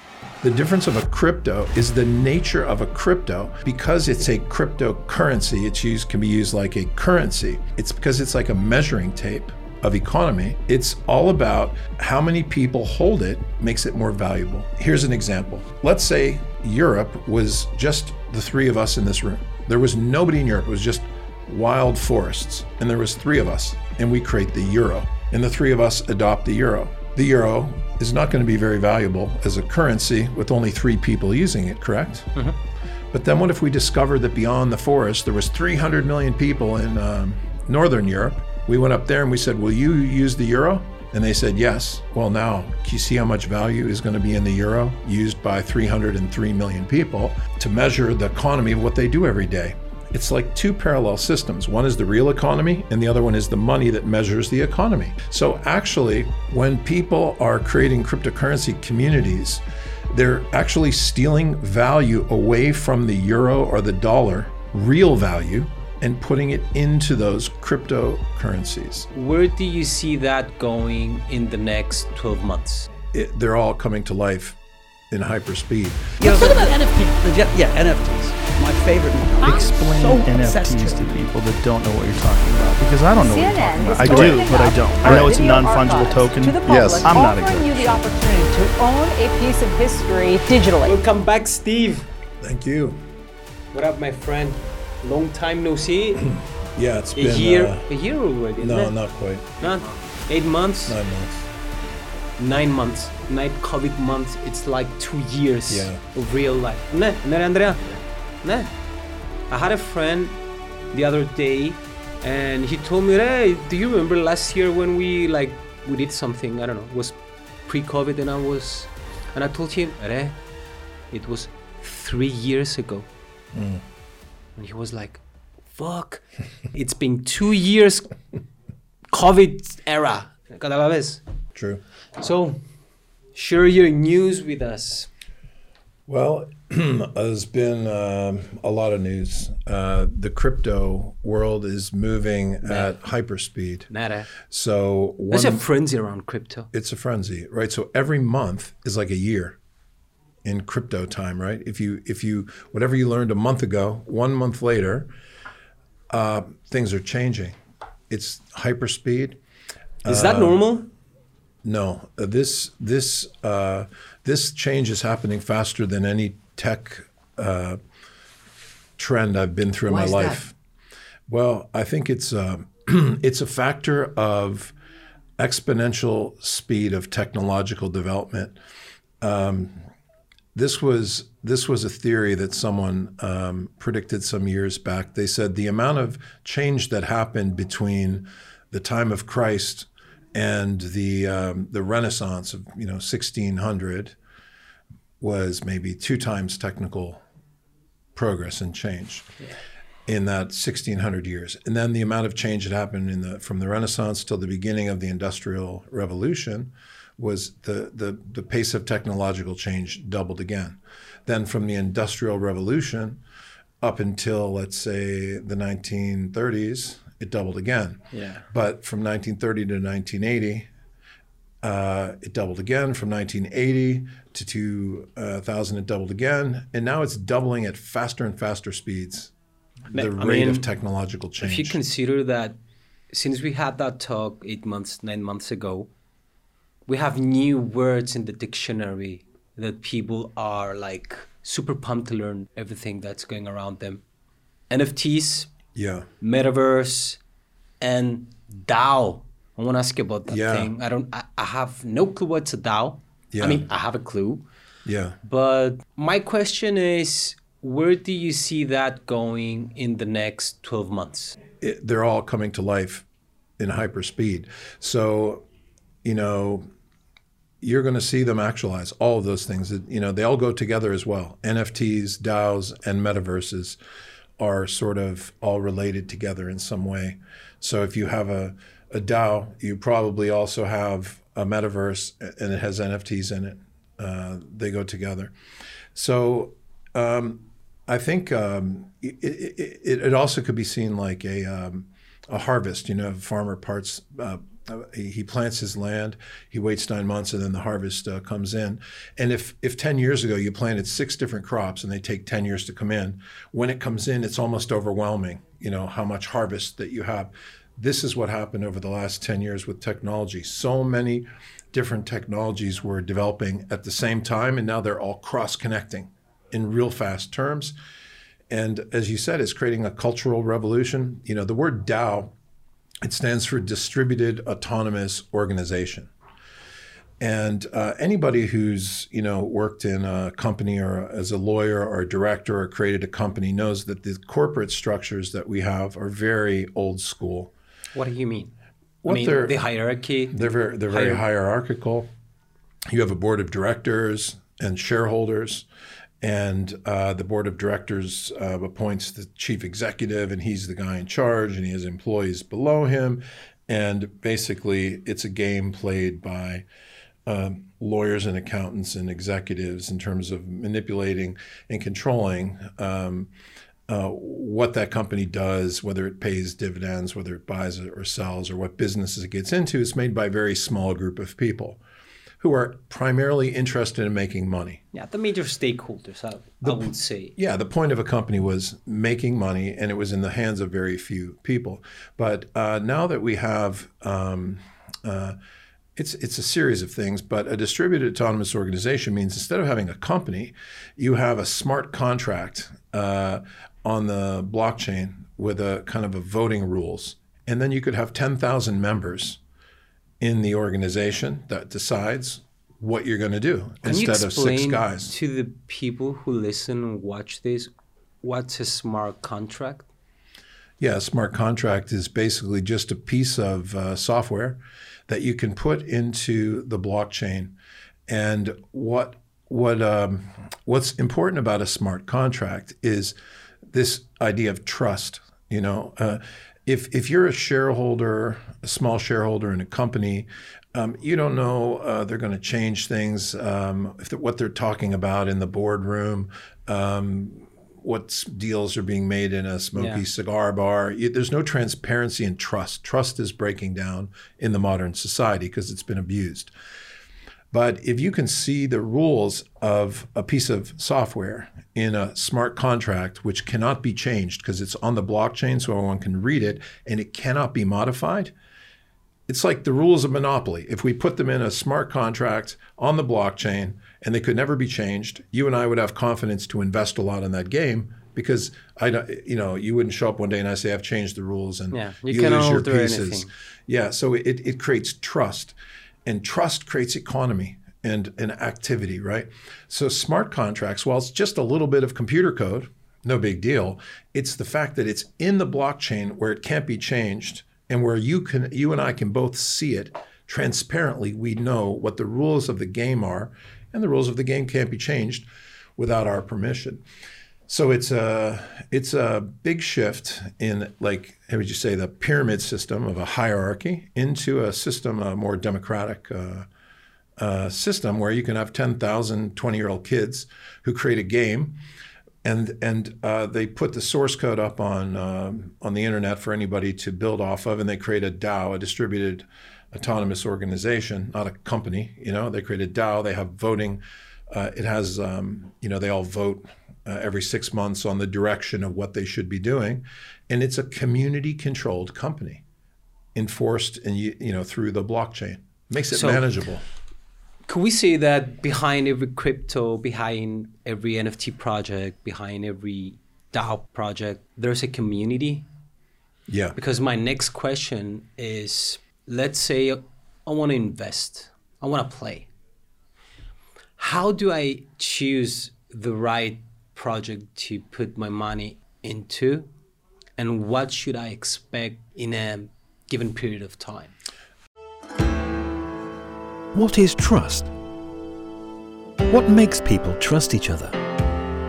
The difference of a crypto is the nature of a crypto because it's a cryptocurrency. It's used can be used like a currency. It's because it's like a measuring tape of economy. It's all about how many people hold it makes it more valuable. Here's an example. Let's say Europe was just the three of us in this room. There was nobody in Europe. It was just wild forests and there was 3 of us and we create the euro. And the 3 of us adopt the euro. The euro is not going to be very valuable as a currency with only 3 people using it, correct? Mm-hmm. But then what if we discovered that beyond the forest there was 300 million people in um, northern Europe we went up there and we said, Will you use the euro? And they said, Yes. Well, now, can you see how much value is going to be in the euro used by 303 million people to measure the economy of what they do every day? It's like two parallel systems. One is the real economy, and the other one is the money that measures the economy. So, actually, when people are creating cryptocurrency communities, they're actually stealing value away from the euro or the dollar, real value, and putting it into those cryptocurrencies. Where do you see that going in the next 12 months? It, they're all coming to life in hyper speed. Yeah, Let's talk about NFTs. Yeah, NFTs. My favorite. Explain so NFTs to people that don't know what you're talking about because I don't know CNN what you're talking about. I do, but I don't. I know it's a non-fungible token. To public, yes, I'm not exactly. you the opportunity to own a piece of history digitally. Welcome back, Steve. Thank you. What up, my friend? Long time no see. yeah, it's a been year. Uh, a year already. no, it? not quite. Not eight months. Nine months. Nine months. Nine COVID months. It's like two years yeah. of real life. Ne, ne, Andrea. I had a friend the other day, and he told me, "Hey, do you remember last year when we like we did something? I don't know. It was pre-COVID, and I was, and I told him, "Hey, it was three years ago." Mm. And he was like, fuck, it's been two years COVID era. Cada vez. True. So, share your news with us. Well, there's been uh, a lot of news. Uh, the crypto world is moving at hyperspeed. Nada. So there's a frenzy around crypto. It's a frenzy, right? So every month is like a year in crypto time, right? If you if you whatever you learned a month ago, one month later, uh, things are changing. It's hyperspeed. Is that uh, normal? No, uh, this this uh, this change is happening faster than any tech uh, trend I've been through Why in my life. That? Well, I think it's uh, it's a factor of exponential speed of technological development. Um, this was this was a theory that someone um, predicted some years back. They said the amount of change that happened between the time of Christ and the um, the Renaissance of you know 1600 was maybe two times technical progress and change. Yeah. In that 1600 years, and then the amount of change that happened in the from the Renaissance till the beginning of the Industrial Revolution was the, the, the pace of technological change doubled again. Then from the Industrial Revolution up until, let's say, the 1930s, it doubled again. Yeah. But from 1930 to 1980, uh, it doubled again. From 1980 to 2000, it doubled again. And now it's doubling at faster and faster speeds, the I rate mean, of technological change. If you consider that since we had that talk eight months, nine months ago, we have new words in the dictionary that people are like super pumped to learn everything that's going around them. NFTs, yeah, metaverse, and DAO. I want to ask you about that yeah. thing. I don't. I, I have no clue what's a DAO. Yeah. I mean, I have a clue. Yeah. But my question is, where do you see that going in the next twelve months? It, they're all coming to life in hyper speed. So, you know, you're going to see them actualize all of those things. You know, they all go together as well. NFTs, DAOs, and metaverses are sort of all related together in some way. So if you have a, a DAO, you probably also have a metaverse and it has NFTs in it. Uh, they go together. So um, I think um, it, it, it, also could be seen like a, um, a harvest. You know, a farmer parts. Uh, he plants his land, he waits nine months, and then the harvest uh, comes in. And if if ten years ago you planted six different crops and they take ten years to come in, when it comes in, it's almost overwhelming. You know how much harvest that you have. This is what happened over the last ten years with technology. So many different technologies were developing at the same time, and now they're all cross connecting in real fast terms. And as you said, it's creating a cultural revolution. You know, the word DAO, it stands for Distributed Autonomous Organization. And uh, anybody who's you know worked in a company or as a lawyer or a director or created a company knows that the corporate structures that we have are very old school. What do you mean? What I mean, the hierarchy. They're very, they're very hierarchical. You have a board of directors and shareholders, and uh, the board of directors uh, appoints the chief executive, and he's the guy in charge, and he has employees below him, and basically it's a game played by um, lawyers and accountants and executives in terms of manipulating and controlling. Um, uh, what that company does, whether it pays dividends, whether it buys or sells, or what businesses it gets into, is made by a very small group of people who are primarily interested in making money. Yeah, the major stakeholders, I, the, I would say. Yeah, the point of a company was making money, and it was in the hands of very few people. But uh, now that we have um, uh, it's it's a series of things, but a distributed autonomous organization means instead of having a company, you have a smart contract uh, on the blockchain with a kind of a voting rules. And then you could have 10,000 members in the organization that decides what you're going to do Can instead of six guys. To the people who listen and watch this, what's a smart contract? Yeah, a smart contract is basically just a piece of uh, software that you can put into the blockchain. And what what um, what's important about a smart contract is this idea of trust. You know, uh, if if you're a shareholder, a small shareholder in a company, um, you don't know uh, they're going to change things. Um, if they're, what they're talking about in the boardroom, um, what deals are being made in a smoky yeah. cigar bar. You, there's no transparency and trust. Trust is breaking down in the modern society because it's been abused. But if you can see the rules of a piece of software in a smart contract, which cannot be changed because it's on the blockchain, so everyone can read it, and it cannot be modified, it's like the rules of monopoly. If we put them in a smart contract on the blockchain and they could never be changed, you and I would have confidence to invest a lot in that game because I, you know, you wouldn't show up one day and I say I've changed the rules and yeah, you, you lose your pieces. Anything. Yeah, so it, it creates trust and trust creates economy and, and activity, right? So smart contracts, while it's just a little bit of computer code, no big deal. It's the fact that it's in the blockchain where it can't be changed and where you can you and I can both see it transparently. We know what the rules of the game are, and the rules of the game can't be changed without our permission. So it's a it's a big shift in like how would you say the pyramid system of a hierarchy into a system a more democratic uh, uh, system where you can have 10,000 20 year old kids who create a game and and uh, they put the source code up on um, on the internet for anybody to build off of and they create a DAO a distributed autonomous organization not a company you know? They create a DAO they have voting uh, it has um, you know they all vote uh, every six months on the direction of what they should be doing, and it's a community-controlled company, enforced and you, you know through the blockchain. Makes it so, manageable. Could we say that behind every crypto, behind every NFT project, behind every DAO project, there's a community? Yeah. Because my next question is let's say I want to invest, I want to play. How do I choose the right project to put my money into and what should I expect in a given period of time. What is trust? What makes people trust each other?